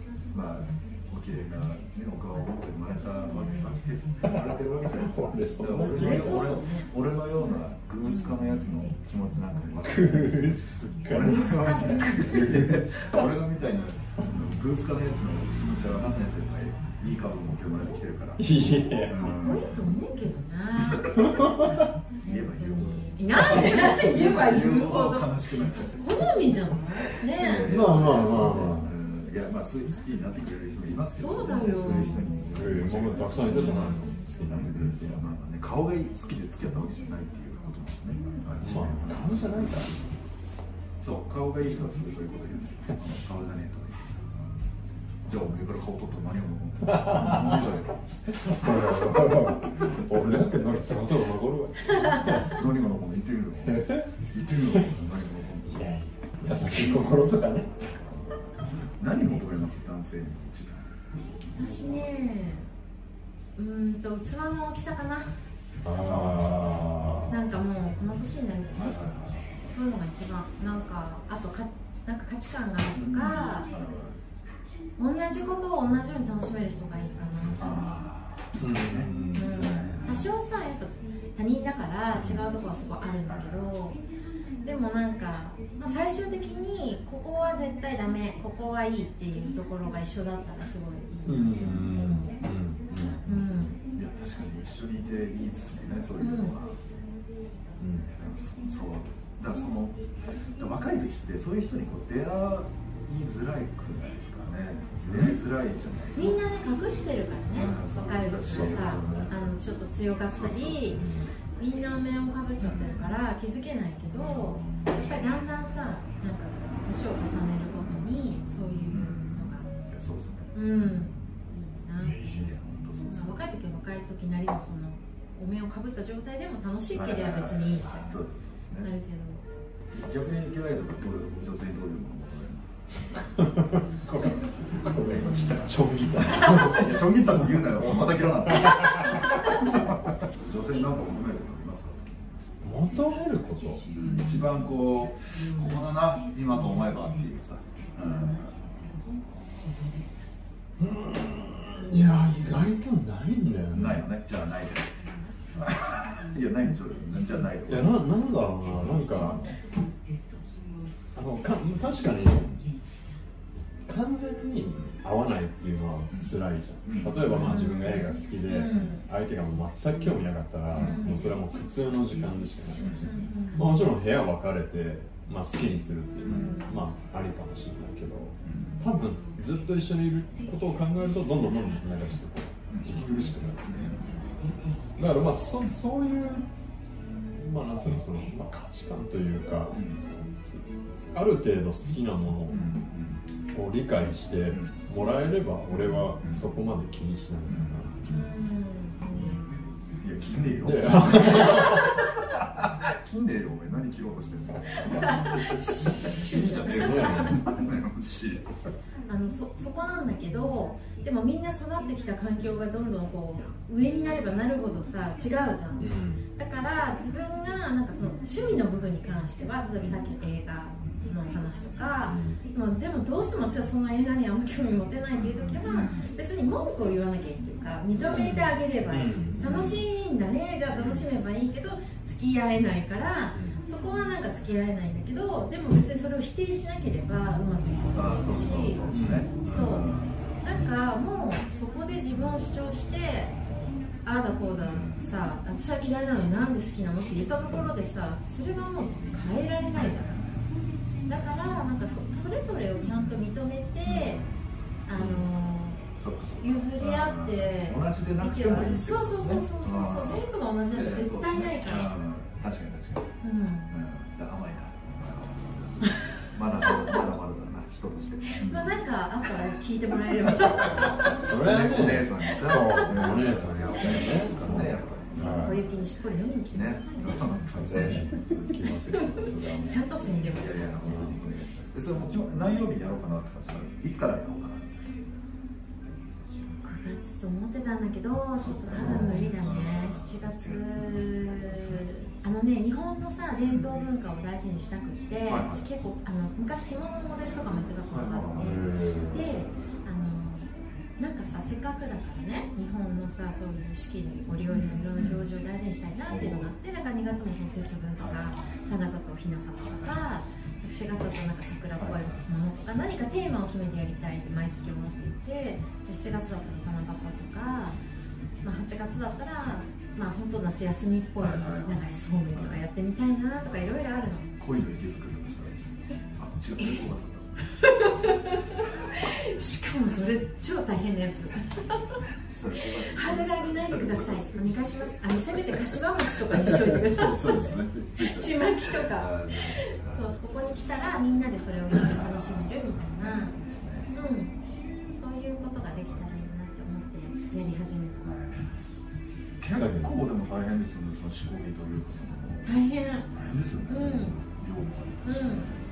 まあお綺麗な、ね、お顔を持って生まれたわけ生まれてるわけじゃないですか俺そだうから俺のよう俺俺のようなグースカのやつの気持ちなんか分かるうっすか俺のような俺のみたいなグースカのやつの気持ちは分かんないですよやっぱりいい数を持って生まれてきてるからいやかっこいいと思うけどな言えば言うほどなんで言えば言うほど悲しくなっちゃう好みじゃないねえまあまあまあうまんいやまあそういう好きになってくれる人もいますけどそうだよそういう人にあいや僕もたくさんいたじゃないの好きにななんてんくてれる人全い然やまあまあね顔が好きで付き合ったわけじゃないっていうこともねあるしまあ顔じゃないかそう顔がいい人はすぐそういうこと言うんですよ顔じゃねえとか言うんですよじゃあお前から顔取ったら何を思うんだよ俺だってなんかそのとこ残るわ何が残るの言ってみろ言ってみろ何が残るのいやいや優しい心とかね何求めます男性に一番私ねうーんと器の大きさかなあなんかもう眩しいなるはいはいはいそういうのが一番なんかあとかなんか価値観があるとか、同じことを同じように楽しめる人がいいかな、あーうんうん、多少さやっぱ他人だから違うところはそこあるんだけどでもなんか、まあ、最終的にここは絶対ダメここはいいっていうところが一緒だったらすごういんいいなって思ううんうん、ーいや確かに一緒にいていいですよねそういうのは、そうだからそのだから若い時ってそういう人にこう出会いづらいくないですかね出会いづらいじゃないですかみんなね隠してるからねうん若い時ってそうさあのちょっと強かっそうたそうそうりみんな面をかぶっちゃってるから気づけないけどやっぱりだんだんさなんか年を重ねるごとにそういうのがいやそうですねうんいいないや本当そうです若い時は若い時なりのそのお面をかぶった状態でも楽しいければ別にいいみたいそうですそうですななねるけ逆にギャライとかどういう女性にどういうものを求めるのこれ今来たちょんぎたいやちょんぎったって言うなよ、また切らなかった。女性に何か求めることありますか。求めること一番こう、ここだな、今と思えばっていうさ。うんいや意外とないん だよねないよね、じゃあないで。いや、ないんでしょうね、じゃあないいやで。ななんだろうななんかあのか確かに完全に合わないっていうのは辛いじゃん例えばまあ自分が映画好きで相手が全く興味なかったらもうそれはもう苦痛の時間でしかない、まあ、もちろん部屋分かれて、まあ、好きにするっていうのはまあありかもしれないけど多分ずっと一緒にいることを考えるとどんどんどんどんなんかちょっとこう息苦しくなるだからまあそそういうまあなんつうのその、まあ、価値観というかある程度好きなものを理解してもらえれば俺はそこまで気にしないどうんいや、切んねえよ。かなで切んねえよ、お前、何切ろうとしてんの。死んじゃねえよ。なんだよ、し。あのそそこなんだけどでもみんな育ってきた環境がどんどんこう上になればなるほどさ違うじゃんうんだから自分がなんかその趣味の部分に関しては例えばさっきの映画の話とか、まあ、でもどうしても私はその映画にはあんま興味持てないっていう時は別に文句を言わなきゃいいっていうか認めてあげればいい、うん楽しいんだねじゃあ楽しめばいいけど付き合えないからそこはなんか付き合えないんだけどでも別にそれを否定しなければうまくいくとああ、そう思そう、そううしですね。なんかもうそこで自分を主張してああだこうださ私は嫌いなのになんで好きなのって言ったところでさそれはもう変えられないじゃんだからなんかそそれぞれをちゃんと認めてあのそうか、そうか。譲り合って同じでなくてもいいってことですねそうそうそうそうそうあーそう全部が同じなんて絶対ないから、うん確かに確かにうんうん甘いなまだまだまだまだだな人としてまあなんかあったら聞いてもらえ れば小それはお姉ねさんにさそうお姉さんやがっ好ぱりきねですからやっねは雪にしっぽり飲みに来ぱてりくだねさいぜひ行きますよそれはもうちゃんと宣伝もいやいや本当にお願いしますでそれもちろん何曜日にやろうかなって感じなんですいつからやろうかな9月と思ってたんだけどちょっと多分無理だね7月あのね日本のさ伝統文化を大事にしたくって、いはい私結構あの昔着物のモデルとかもやってたことがあはいって、であのなんかさせっかくだからね日本のさそういう四季に折々のいろんな表情を大事にしたいなっていうのがあってだから2月もその節分とか3月だとおひな様とか4月だとなんか桜っぽいものとか何かテーマを決めてやりたいって毎月思っていてで7月だったら七夕とか、まあ、8月だったらまあ本当夏休みっぽいはいなはんいはいかそうめんとかやってみたいなとかいろいろあるの。恋の息づくりとかしたらいいんじゃないですかあ違うそれ5月だしかもそれ超大変なやつ。ったそれ5月ハードル上げないでください。お願いします。あのせめて柏餅とかにしといてください。そうですね失礼しましちまきとたか。あーそう、ここに来たらみんなでそれを一緒に楽しめるみたいな。いいですねうん。そういうことができたらいいなって思ってやり始めた。結構でも大変ですよね、その仕込みというか、その。大変。あれですよね。うん量もあるうん。